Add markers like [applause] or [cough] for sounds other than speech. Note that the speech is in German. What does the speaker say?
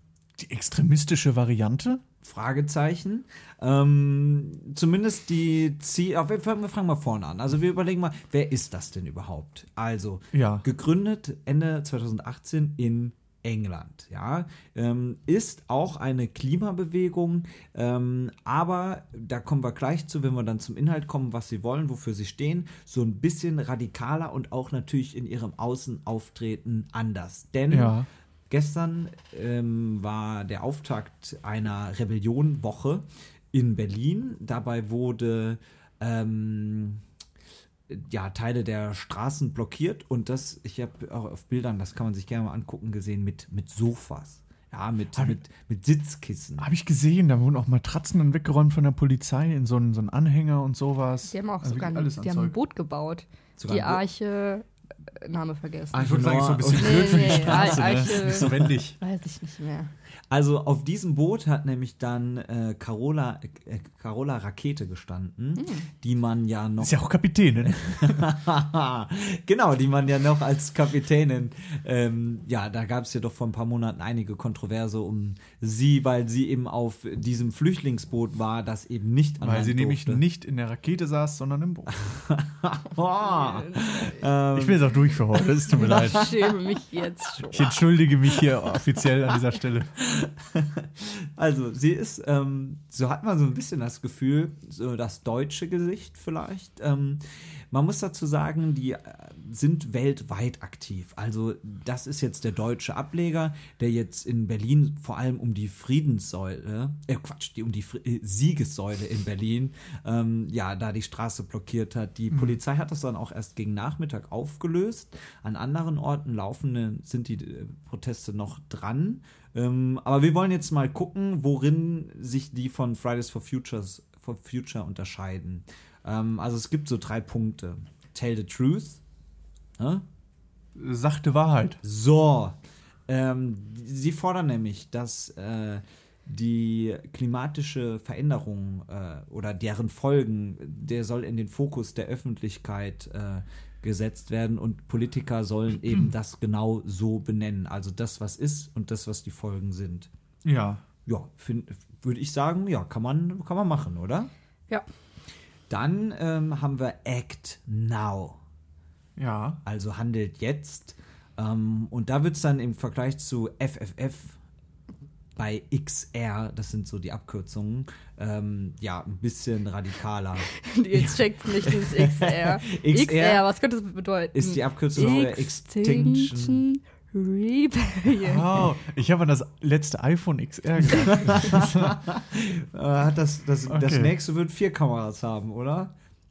Die extremistische Variante? Fragezeichen. Ähm, zumindest die Ziel. Aber wir fangen, wir fangen mal vorne an. Also wir überlegen mal, wer ist das denn überhaupt? Also, Ja. gegründet Ende 2018 in England, ja, ähm, ist auch eine Klimabewegung, ähm, aber da kommen wir gleich zu, wenn wir dann zum Inhalt kommen, was sie wollen, wofür sie stehen, so ein bisschen radikaler und auch natürlich in ihrem Außenauftreten anders. Denn Ja. Gestern ähm, war der Auftakt einer Rebellion-Woche in Berlin. Dabei wurde ähm, ja, Teile der Straßen blockiert und das, ich habe auch auf Bildern, das kann man sich gerne mal angucken, gesehen mit, mit Sofas. Ja, mit, mit, mit Sitzkissen. Habe ich gesehen, da wurden auch Matratzen dann weggeräumt von der Polizei in so einen, so einen Anhänger und sowas. Die haben auch Also sogar wirklich ein, alles an die haben ein Zeug. Boot gebaut. Sogar die ein Boot? Arche, äh, Name vergessen. Ich würde sagen, ist so ein bisschen Nee, blöd für die nee, Straße. Ar- Ne? Arche- Nicht so wendig. Weiß ich nicht mehr. [laughs] Also auf diesem Boot hat nämlich dann äh, Carola, äh, Carola Rakete gestanden, Hm. die man ja noch Ist ja auch ne? Kapitänin. [laughs] genau, die man ja noch als Kapitänin. Ähm, ja, da gab es ja doch vor ein paar Monaten einige Kontroverse um sie, weil sie eben auf diesem Flüchtlingsboot war, das eben nicht an Weil Land sie nämlich durfte. nicht in der Rakete saß, sondern im Boot. [laughs] Ah, Ich will es auch auch durch für heute. Es [laughs] tut mir leid. Ich schäme mich jetzt schon. Ich entschuldige mich hier offiziell an dieser Stelle. Also, sie ist, ähm, so hat man so ein bisschen das Gefühl, so das deutsche Gesicht vielleicht. Ähm, man muss dazu sagen, die äh, sind weltweit aktiv. Also, das ist jetzt der deutsche Ableger, der jetzt in Berlin vor allem um die Friedenssäule, äh, Quatsch, die um die Fri äh, Siegessäule in Berlin, ähm, ja, da die Straße blockiert hat. Die Polizei hat das dann auch erst gegen Nachmittag aufgelöst. An anderen Orten laufen, sind die äh, Proteste noch dran. Ähm, aber wir wollen jetzt mal gucken, worin sich die von Fridays for Futures for Future unterscheiden. Ähm, also es gibt so drei Punkte. Tell the truth. Ne? Sachte Wahrheit. So. Ähm, sie fordern nämlich, dass äh, die klimatische Veränderung äh, oder deren Folgen, der soll in den Fokus der Öffentlichkeit äh, gesetzt werden und Politiker sollen eben das genau so benennen. Also das, was ist und das, was die Folgen sind Ja. ja, würde ich sagen, ja, kann man, kann man machen, oder? Ja. Dann ähm, haben wir Act Now, Ja. also handelt jetzt. Ähm, und da wird es dann im Vergleich zu FFF bei XR, das sind so die Abkürzungen, ähm, ja, ein bisschen radikaler. Jetzt checkt nicht dieses XR. [laughs] [laughs] XR XR, was könnte das bedeuten? ist die Abkürzung für Extinction. Extinction Oh. Rebellion. Wow. Ich habe an das letzte iPhone XR gedacht. Äh, hat das, das, das Okay. nächste wird vier Kameras haben, oder?